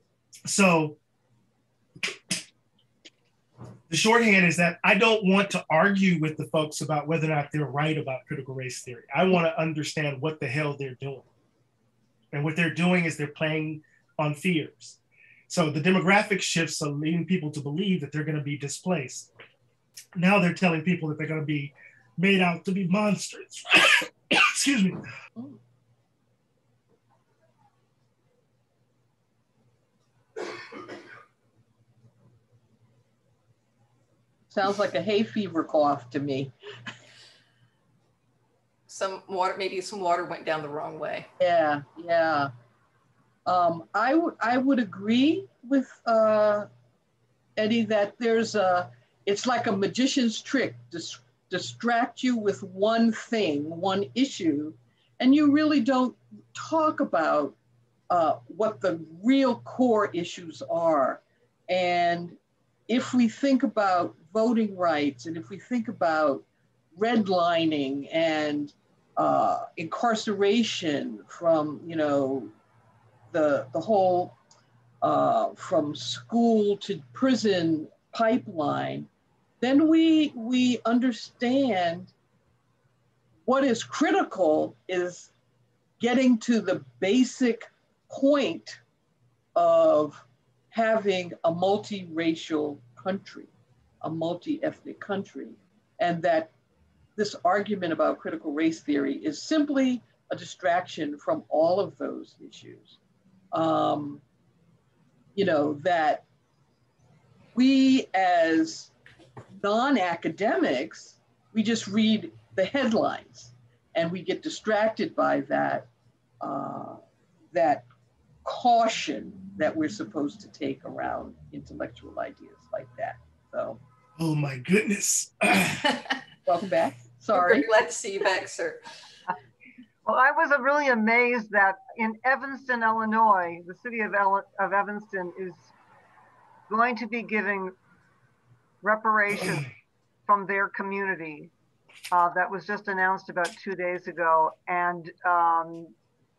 So the shorthand is that I don't want to argue with the folks about whether or not they're right about critical race theory. I want to understand what the hell they're doing. And what they're doing is they're playing on fears. So the demographic shifts are leading people to believe that they're going to be displaced. Now they're telling people that they're going to be made out to be monsters. Excuse me. Oh. Sounds like a hay fever cough to me. some water, maybe some water went down the wrong way. Yeah, yeah. Um, I would I would agree with uh, Eddie that there's a it's like a magician's trick to distract you with one thing, one issue, and you really don't talk about uh, what the real core issues are. And if we think about voting rights and if we think about redlining and uh, incarceration from, you know, the, the whole uh, from school to prison pipeline, then we, we understand what is critical is getting to the basic point of having a multiracial country, a multi-ethnic country, and that this argument about critical race theory is simply a distraction from all of those issues. Um, you know, that we as non-academics, we just read the headlines and we get distracted by that, uh, that caution that we're supposed to take around intellectual ideas like that. So. Oh my goodness. Welcome back. Sorry. Glad to see you back, sir. Well, I was really amazed that in Evanston, Illinois, the city of, El of Evanston is going to be giving reparations from their community. Uh, that was just announced about two days ago. And um,